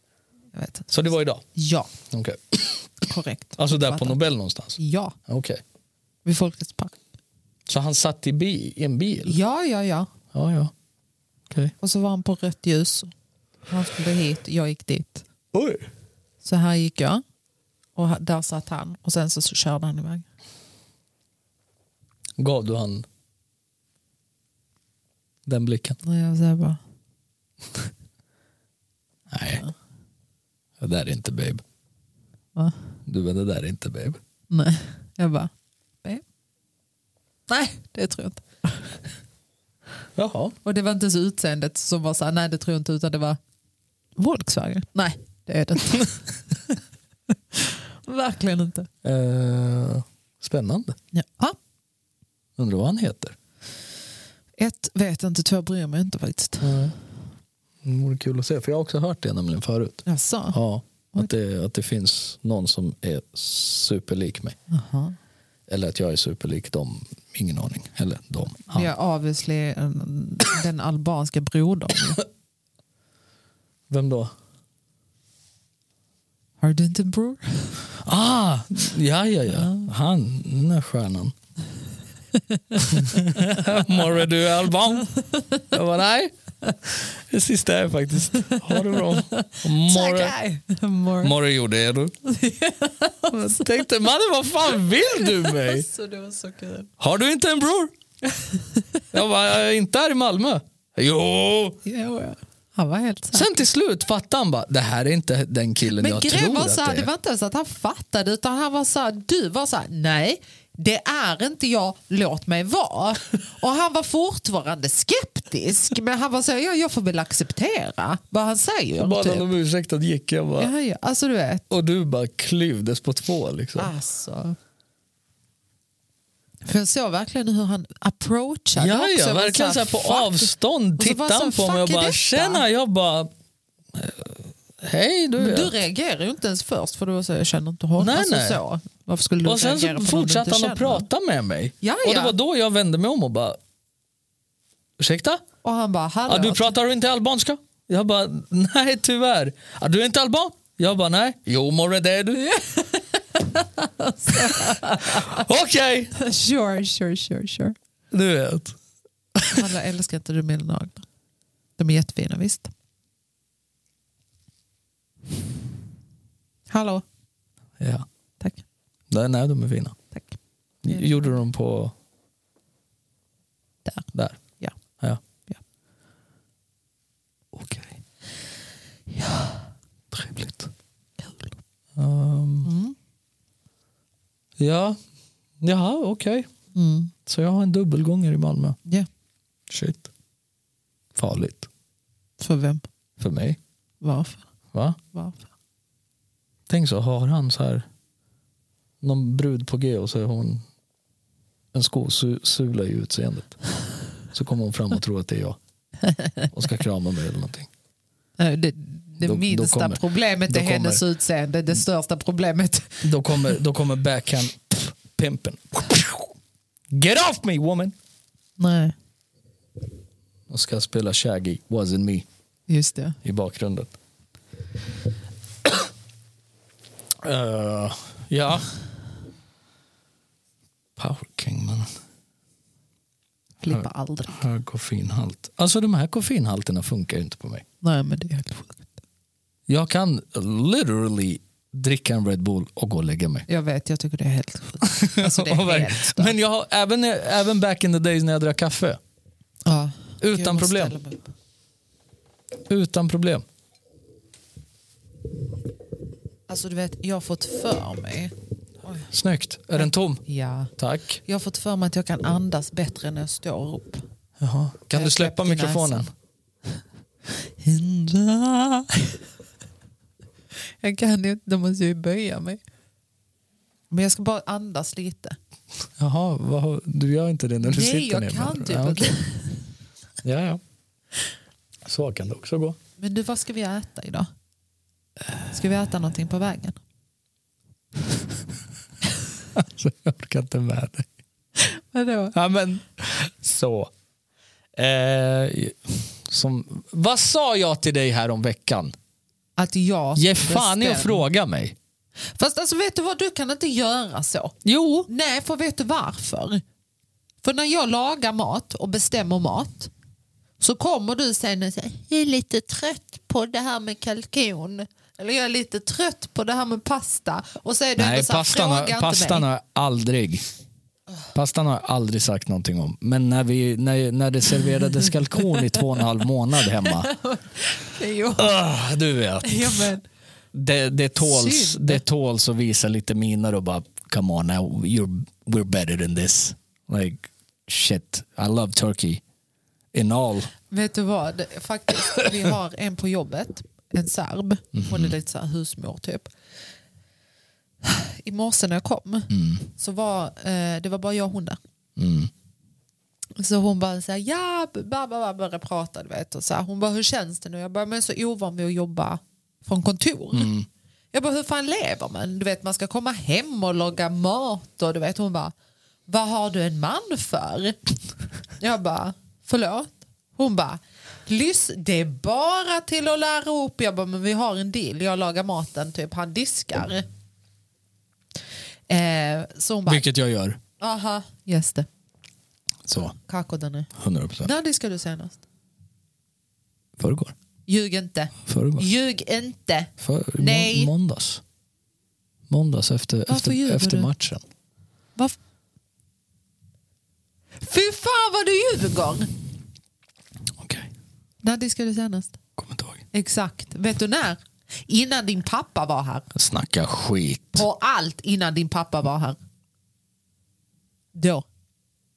Jag vet inte. Så det var idag? Ja, Okej. korrekt. Alltså där på Fattar. Nobel någonstans? Ja, Okej. vid Folkets park. Så han satt i, bi, i en bil? Ja, ja, ja. Ja, ja. Okej. Och så var han på rött ljus. Han skulle hit, jag gick dit. Oj. Så här gick jag och ha- där satt han och sen så, så körde han iväg. Gav du han den blicken? Och jag så här bara, Nej. Det där är inte babe. va? Du men det där är inte babe. Nej. Jag bara, babe? Nej, det tror jag inte. Jaha. Och det var inte så utseendet som var så här, nej det tror jag inte utan det var Volkswagen. Nej, det är det inte. Verkligen inte. Eh, spännande. Ja. Undrar vad han heter. Ett vet jag inte, två bryr mig inte faktiskt. Det vore kul att se, för jag har också hört det nämligen förut. Jaså? Ja, att det, att det finns någon som är superlik mig. Jaha. Eller att jag är superlik dem. Ingen aning. Eller dem. Han. Vi har obviously eh, den albanska brodern. Vem då? Har du inte en bror? Ah, ja, ja, ja. Han, den där stjärnan. Morre, du är alban. Jag bara, nej. Det sista är faktiskt. Ha det bra. Morre, More. Morre gjorde det, du. Jag tänkte, mannen vad fan vill du mig? Så det var så kul. Har du inte en bror? Jag bara, jag är inte här i Malmö. Jo, Ja, ja. Han var helt så här. Sen till slut fattade han bara, det här är inte den killen Men jag grejen tror var att så det här, det är. var inte ens att han fattade utan han var så här, du var så här, nej det är inte jag, låt mig vara. Och han var fortfarande skeptisk men han var så här, ja, jag får väl acceptera vad han Jag säger. bad Typ. honom om ursäkt att gick. Jag bara, Ja, ja, alltså du vet, Och du bara klyvdes på två liksom. alltså. För jag såg verkligen hur han approachade Ja, också. Jag ja, var verkligen så här på fuck. avstånd Och så bara tittade han så här, på mig och fuck är bara detta? tjena, jag bara eh, hej du. Men ja. du reagerar ju inte ens först för du var så här, jag känner inte honom. Nej, alltså, nej. Så. Varför skulle du och sen reagera så på någon du fortsatte inte han att känner? prata med mig. Ja, Och det ja. var då jag vände mig om och bara ursäkta? Och han bara, hallå. Ja, du pratar inte albanska? Jag bara nej tyvärr. Ja, du är inte alban? Jag bara nej. Jo morre det är du. Okej. Sure, sure, sure, sure. Du vet. Alla älskar inte du mina naglar. De är jättefina visst. Hallå. Ja. Tack. Nej, nej de är fina. Tack. Gjorde de på Där. där? Ja. Ja. Ja. Okej. Ja. Trevligt. Kul. Ehm, Mm. ja. Jaha, okej. Mm. Så jag har en dubbelgångare i Malmö. Ja. Shit. Farligt. För vem? För mig. Varför? Va? Varför? Tänk så, har han så här någon brud på g och så är hon en skosula i utseendet. Så kommer hon fram och tror att det är jag. Och ska krama mig eller någonting. Nej, Det, det Då- då minsta kommer- problemet då är hennes utseende. Det största problemet. Då kommer, då kommer backhand pff, pimpen. Get off me woman! Nej, Och ska spela Shaggy, wasn't me, just det. i bakgrunden. Eh, ja. Power King man. Flippa aldrig. Hög koffeinhalt. Alltså de här koffeinhalterna funkar ju inte på mig. Nej, men det är helt sjukt. Jag kan literally dricka en Red Bull och gå och lägga mig. Jag vet, jag tycker det är helt sjukt. Alltså, det Och är verkligen- helt stört. Men jag har, även, även back in the days när jag drack kaffe. ja. Utan Jag måste problem. ställa mig upp. Utan problem. Alltså du vet, jag har fått för mig. Oj. Snyggt. Är den tom? Ja. Tack. Jag har fått för mig att jag kan andas bättre när jag står upp. Jaha. Kan du Jag släppa släppte mikrofonen? näsan. Hindra. Jag kan ju inte, då måste jag ju böja mig. Men jag ska bara andas lite. Jaha, vad, har- du gör inte det när du Nej, sitter jag ner? menar kan du? typ Ja, inte. okej. ja, ja. Så kan det också gå. Men du, vad ska vi äta idag? Ska vi äta någonting på vägen? Alltså, jag orkar inte med dig. Vadå? Ja, men, så. Eh, som, vad sa jag till dig här om veckan? Att jag Ge fan i att bestämmer. fråga mig. Fast alltså vet du vad, du kan inte göra så. Jo. Nej, för vet du varför? För när jag lagar mat och bestämmer mat så kommer du sen och säger jag är lite trött på det här med kalkon. Eller jag är lite trött på det här med pasta. Och så är du Nej, ändå så här, pastan, fråga har, inte pastan mig. har jag aldrig. Pastan har jag aldrig sagt någonting om. Men när, vi, när, när det serverades kalkon i två och en halv månad hemma. Jo, Ah, du vet. ja, men, Det, det, tåls, Synd. det tåls att visa lite miner och bara come on now, you're, we're better than this. Like shit, I love turkey. In all. vet du vad, faktiskt, vi har en på jobbet, en serb. Hon är lite så här husmor typ. I morse när jag kom så var eh, det var bara jag och hon där. Mm. Så hon bara så här, ja, bara, bara, bara prata, du vet. Och så här, hon bara, hur känns det nu? Jag bara, men jag är så ovan vid att jobba från kontor. Jag bara, hur fan lever man? Du vet, man ska komma hem och laga mat och du vet, hon bara, vad har du en man för? Jag bara, förlåt? Hon bara, Lys, det är bara till att lära upp. Jag bara, men vi har en deal. Jag lagar maten, typ han diskar. Eh, så hon bara, Vilket jag gör. aha, just det. Så, Kako den är. 100 procent. När diskade du senast? Förrgår. Ljug inte. Förrgår. Ljug inte. För, Nej. må, måndags. Måndags efter, Varför efter, ljuger efter du? matchen. Varför? Fy fan vad du ljuger! Okej, När diskade du senast? kom Exakt. Vet du när? Innan din pappa var här. Snacka skit. Och allt innan din pappa var här. Då.